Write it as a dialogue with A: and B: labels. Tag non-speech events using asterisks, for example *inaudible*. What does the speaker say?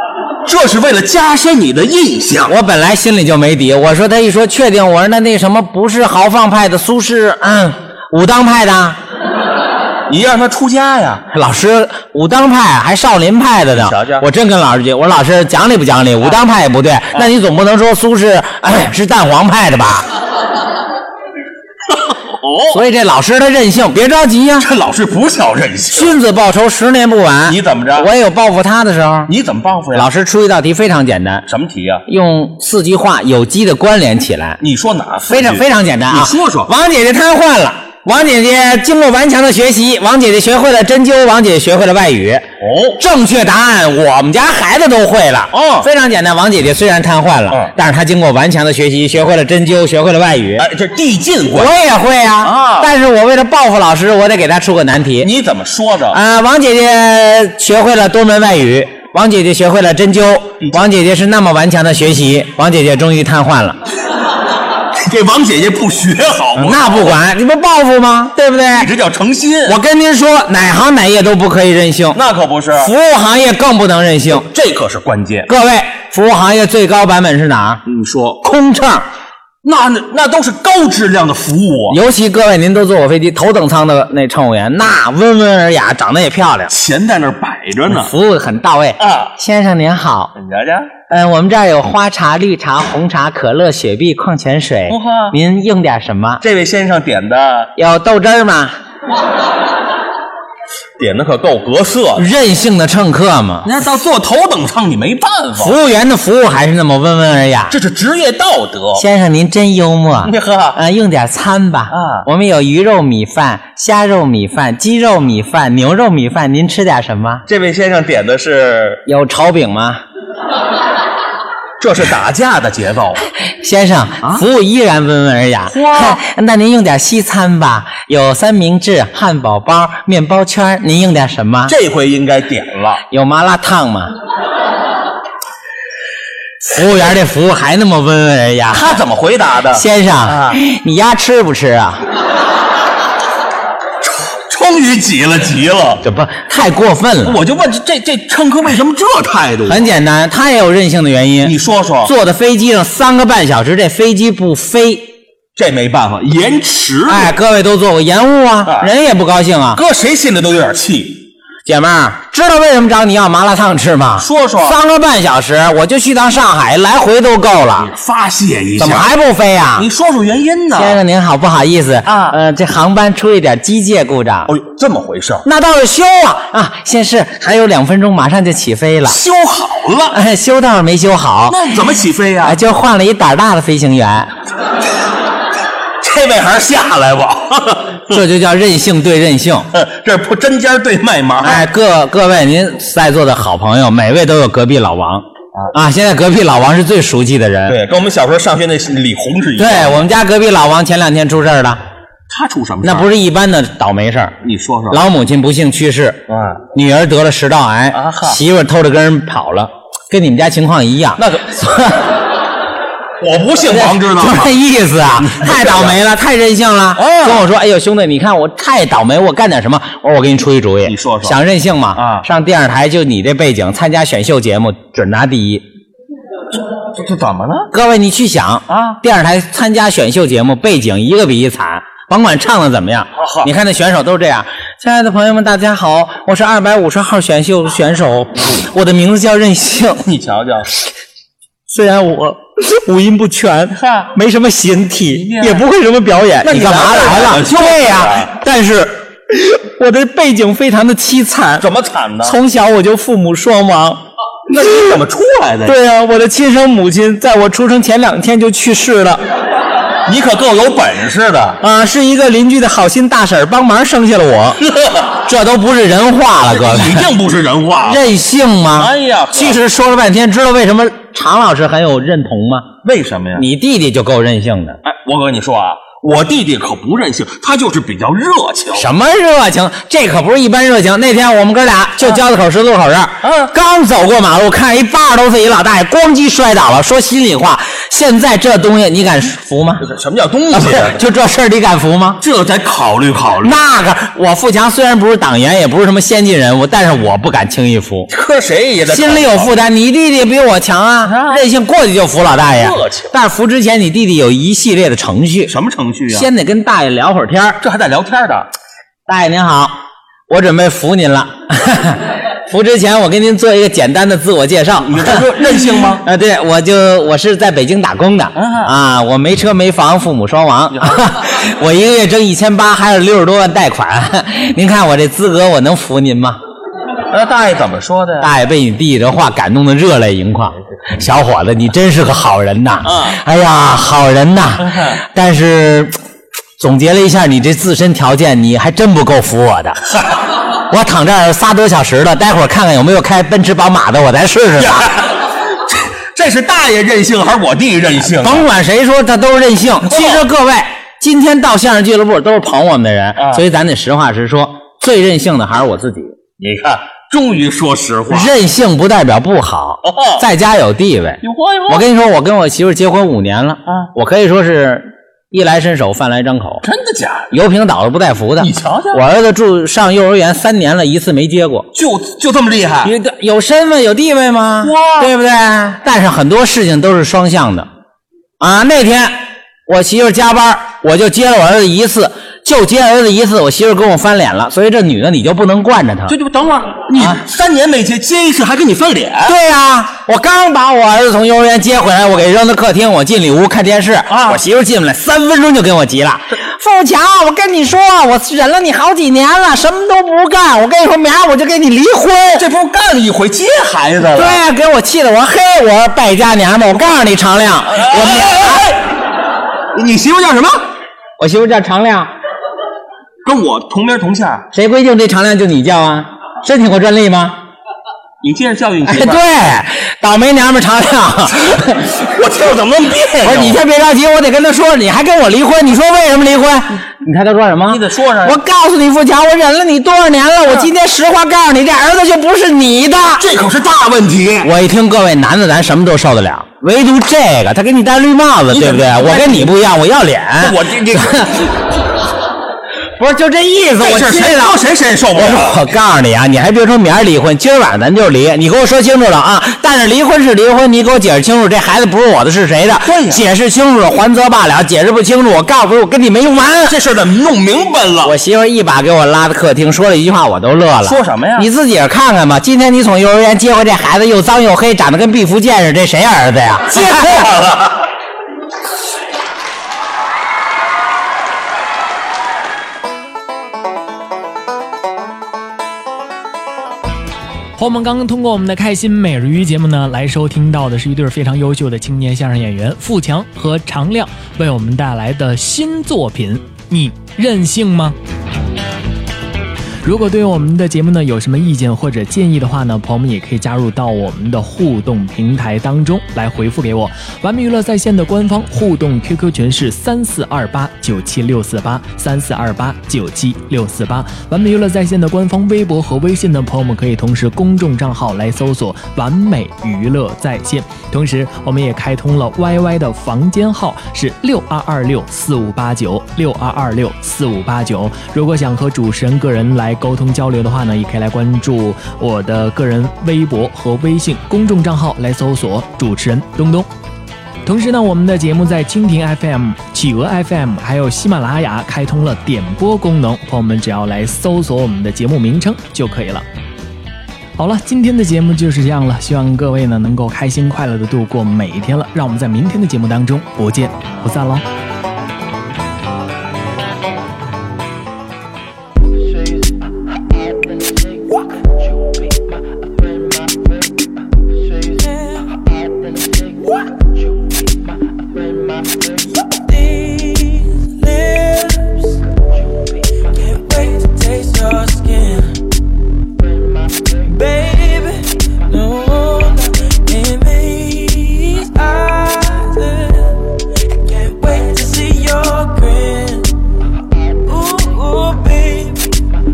A: 这是为了加深你的印象。
B: 我本来心里就没底，我说他一说确定，我说那那什么不是豪放派的苏轼，嗯，武当派的，
A: 你让他出家呀！
B: 啊老师，武当派还少林派的呢。
A: 瞧瞧嗯
B: 我真跟老师急，我说老师讲理不讲理？武当派也不对，那你总不能说苏轼、哎、是蛋黄派的
A: *laughs*
B: 吧？
A: 哦
B: 所以这老师他任性，别着急呀、
A: 这老师不叫任性，
B: 君子报仇，十年不晚。
A: 你怎么着
B: 啊我也有报复他的时候。
A: 你怎么报复呀？
B: 老师出一道题非常简单，
A: 什么题呀？
B: 用四句话有机的关联起来，
A: 你说哪四
B: 非
A: 句？
B: 常非常简单啊。
A: 你说说
B: 王姐姐瘫痪了。王姐姐经过顽强的学习，王姐姐学会了针灸，王姐姐学会了外语。
A: 哦，
B: 正确答案，我们家孩子都会了。
A: 哦
B: 非常简单。王姐姐虽然瘫痪了，
A: 嗯
B: 但是她经过顽强的学习，学会了针灸，学会了外语。
A: 哎，这递进
B: 我
A: 关，
B: 也会啊，
A: 啊
B: 但是我为了报复老师，我得给她出个难题。
A: 你怎么说的？
B: 啊、王姐姐学会了多门外语，王姐姐学会了针灸，
A: 嗯
B: 王姐姐是那么顽强的学习，王姐姐终于瘫痪了。
A: 这王姐姐不学好吗？
B: 那不管，你不报复吗？对不对？
A: 你这叫诚心。
B: 我跟您说，哪行哪业都不可以任性，
A: 那可不是，
B: 服务行业更不能任性。
A: 这可是关键。
B: 各位，服务行业最高版本是哪儿？
A: 你说，
B: 嗯空乘。
A: 那那都是高质量的服务啊，
B: 尤其各位，您都坐过飞机头等舱的那乘务员，那温文尔雅，长得也漂亮，
A: 钱在那儿摆着呢。
B: 服务很到位。
A: 啊，
B: 先生您好，
A: 你瞧瞧，
B: 嗯，我们这儿有花茶、绿茶、红茶、可乐、雪碧、矿泉水。
A: 哦哈
B: 您用点什么？
A: 这位先生点的
B: 有豆汁儿吗？
A: 点的可够格色的，
B: 任性的乘客嘛，
A: 那到坐头等舱你没办
B: 服
A: 法，
B: 务员的服务还是那么温文尔雅。哦
A: 这是职业道德。
B: 先生，您真幽默。
A: *laughs* 你呵，
B: *laughs* 呃，用点餐吧。
A: 啊
B: 我们有鱼肉米饭、虾肉米饭、鸡肉米饭、牛肉米饭，您吃点什么？
A: 这位先生点的是，
B: 有炒饼吗？
A: 这是打架的节
B: *laughs*
A: 奏，
B: 先生，
A: 啊
B: 服务依然温文尔雅。哇，那您用点西餐吧，有三明治、汉堡包、面包圈儿，您用点什么？
A: 这回应该点了。
B: 有麻辣烫吗？服务员这服务还那么温文尔雅，
A: 他怎么回答的？
B: 先生，
A: 啊
B: 你丫吃不吃啊？
A: 终于急了，急了。
B: 这不太过分了。
A: 我就问这这乘客为什么这态度？啊
B: 很简单，他也有任性的原因。
A: 你说说，
B: 坐的飞机上三个半小时，这飞机不飞，
A: 这没办法，延迟。
B: 哎，，各位都坐过延误啊
A: 啊，
B: 人也不高兴啊。
A: 搁谁心里都有点气。
B: 姐们儿，知道为什么找你要麻辣烫吃吗？
A: 说说
B: 三个半小时，我就去趟上海，来回都够了，
A: 发泄一下。
B: 怎么还不飞啊呀、
A: 你说说原因呢？
B: 先生您好，不好意思
A: 啊
B: 呃，这航班出一点机械故障。
A: 哦呦，这么回事儿，
B: 那倒是修啊啊！现是还有两分钟，马上就起飞了。
A: 修好了，
B: 嗯哎，修倒是没修好，
A: 那怎么起飞呀、
B: 啊，就换了一胆儿大的飞行员，
A: *laughs* 这位还是下来吧， *laughs*
B: 这就叫任性对任性。
A: 这不针尖对麦芒。
B: 哎，各各位，您在座的好朋友，每位都有隔壁老王啊。现在隔壁老王是最熟悉的人。
A: 对，跟我们小时候上学那李红是一
B: 对
A: 样。
B: 我们家隔壁老王前两天出事儿了，
A: 他出什么事？
B: 那不，是一般的倒霉事儿。
A: 你说说。
B: 老母亲不幸去世，
A: 啊，
B: 女儿得了食道癌
A: 啊，哈
B: 媳妇儿偷着跟人跑了，跟你们家情况一样。 *laughs*
A: 那个，我不姓王，知道
B: 就
A: 吗
B: 这？意思
A: *laughs*
B: 啊，太倒霉了，太任性了。
A: 哦
B: 跟我说，哎呦，兄弟，你看我太倒霉，我干点什么？我说我给你出一主意，
A: 你说说
B: 想任性嘛？
A: 啊
B: 上电视台就你这背景，参加选秀节目准拿第一。
A: 这这怎么了？
B: 各位，你去想
A: 啊
B: 电视台参加选秀节目，背景一个比一惨，甭管唱的怎么样
A: 好。
B: 你看那选手都是这样。亲爱的朋友们，大家好，我是二百五十号选秀选手，我的名字叫任性。 *laughs*
A: 你瞧瞧，
B: 虽然我五音不全，
A: 啊
B: 没什么形体，也不会什么表演，
A: 你
B: 干嘛
A: 来
B: 来
A: 了
B: 了？
A: 就是
B: 对呀、
A: 啊
B: 但是我的背景非常的凄惨，
A: 怎么惨的？
B: 从小我就父母双亡。
A: 哦那你怎么出来的？，
B: 对呀、啊我的亲生母亲在我出生前两天就去世了，
A: 你可够有本事的。
B: 啊，是一个邻居的好心大婶儿帮忙生下了我， *laughs* 这都不是人话了，各 *laughs* 位。
A: 一定不是人话。啊
B: 任性吗？
A: 哎呀
B: 其实说了半天，知道为什么常老师很有认同吗？
A: 为什么呀？
B: 你弟弟就够任性的。
A: 哎，我跟你说啊，我弟弟可不任性，他就是比较热情。
B: 什么热情？这可不是一般热情。那天我们哥俩就交子口十字路口这儿，
A: 嗯
B: 刚走过马路，看一八十多岁一老大爷咣叽摔倒了。说心里话，现在这东西你敢服 *laughs* 吗？
A: 什么叫东
B: 啊，不
A: 西
B: 是
A: 啊？，
B: *laughs* 就这事儿你敢服吗？
A: 这得考虑考虑。
B: 那个，我富强虽然不是党员，也不是什么先进人物，但是我不敢轻易服，
A: 磕谁也得
B: 心里有负担。你弟弟比我强啊，任性过去就服老大爷
A: 热情。
B: 但是服之前，你弟弟有一系列的程序，
A: 什么程序啊？
B: 先得跟大爷聊会儿天儿。
A: 这还在聊天的，
B: 大爷您好，我准备服您了。 *laughs* 服之前，我给您做一个简单的自我介绍。
A: 你这不是任性吗？
B: 啊，对，我就我是在北京打工的啊，我没车没房，父母双亡， *laughs* 我一个月挣一千八，还有六十多万贷款。 *laughs* 您看我这资格，我能服您吗？
A: 那呃大爷怎么说的
B: *laughs*
A: 呀？
B: 大爷被你弟这话感动得热泪盈眶，小伙子，你真是个好人呐！哎呀，好人呐！但是总结了一下你这自身条件，你还真不够服我的。我躺这儿仨多小时了，待会儿看看有没有开奔驰宝马的，我再试试吧。
A: 这是大爷任性还是我弟任性啊？
B: 甭管谁说他都是任性。其实各位，今天到相声俱乐部都是捧我们的人，所以咱得实话实说，最任性的还是我自己。
A: 你看，终于说实话。
B: 任性不代表不好，
A: 哦
B: 在家有地位。我跟你说，我跟我媳妇儿结婚五年了，啊，我可以说是衣来伸手，饭来张口，
A: 真的假的？
B: 油瓶倒了不带扶的。
A: 你瞧瞧
B: 我儿子住上幼儿园三年了，一次没接过。
A: 就就这么厉害？
B: 有有身份有地位吗？
A: 哇
B: 对不对？但是很多事情都是双向的，啊，那天我媳妇儿加班，我就接了我儿子一次，就接儿子一次，我媳妇儿跟我翻脸了，所以这女的你就不能惯着她。
A: 就就等会儿，你三年没接，接一次还跟你翻脸，
B: 对啊呀、我刚把我儿子从幼儿园接回来，我给扔到客厅，我进里屋看电视。
A: 啊
B: 我媳妇进来三分钟就跟我急了：“凤强，我跟你说，我忍了你好几年了，什么都不干。我跟你说，明儿我就跟你离婚。”
A: 这不是干了一回接孩子了？
B: 对呀、给我气的，我说嘿，我说败家娘们儿，我告诉你，常亮，我
A: 哎，
B: 们
A: 哎哎你媳妇叫什么？
B: 我媳妇叫常亮，
A: 跟我同名同姓。
B: 谁规定这常亮就你叫啊？申请过专利吗？
A: 你接着教育你
B: 哎
A: 媳妇。
B: 对，倒霉娘们儿常 *laughs* 亮。
A: 哎 *laughs* 我听着怎么那么别
B: 我
A: 扭？
B: 说你先别着急，我得跟他说，你还跟我离婚，你说为什么离婚？你看他说什么？
A: 你得说上呀
B: 我告诉你，富强，我忍了你多少年了，我今天实话告诉你，这儿子就不是你的。
A: 这可是大问题。
B: 我一听，各位男的，咱什么都受得了，唯独这个，他给你戴绿帽子，
A: 你
B: 对
A: 怎
B: 不
A: 么
B: 对？我跟你不一样，我要脸。
A: 我这 *laughs* 这
B: 不是就这意思，我
A: 这事
B: 气
A: 儿谁
B: 了。
A: 说谁谁受不
B: 我说
A: 了？
B: *laughs* 我告诉你啊，你还别说明儿离婚，今儿晚上咱就离。你给我说清楚了啊！但是离婚是离婚，你给我解释清楚，这孩子不是我的是谁的？
A: 对呀
B: 解释清楚了还则罢了，解释不清楚，我告诉你，我跟你没完。
A: 这事儿怎么弄明白了？
B: 我媳妇儿一把给我拉到客厅，说了一句话，我都乐了。
A: 说什么呀
B: 你自己儿看看吧。今天你从幼儿园接回这孩子，又脏又黑，长得跟毕福剑似的，这谁儿子呀？
A: 接
B: *laughs*
A: 错了。
C: 朋友们刚刚通过我们的开心每日鱼节目呢，来收听到的是一对非常优秀的青年相声演员富强和常亮为我们带来的新作品《你任性吗》。如果对我们的节目呢有什么意见或者建议的话呢，朋友们也可以加入到我们的互动平台当中来回复给我。完美娱乐在线的官方互动 QQ 群是三四二八九七六四八三四二八九七六四八。完美娱乐在线的官方微博和微信呢，朋友们可以同时公众账号来搜索“完美娱乐在线”。同时，我们也开通了 YY 的房间号是六二二六四五八九六二二六四五八九。如果想和主持人个人来沟通交流的话呢，也可以来关注我的个人微博和微信公众账号来搜索主持人东东。同时呢，我们的节目在蜻蜓 FM、企鹅 FM 还有喜马拉雅开通了点播功能，朋友们只要来搜索我们的节目名称就可以了。好了，今天的节目就是这样了，希望各位呢能够开心快乐的度过每一天了。让我们在明天的节目当中不见不散喽。
D: These lips can't wait to taste your skin, baby. No love in these eyelids. I can't wait oh,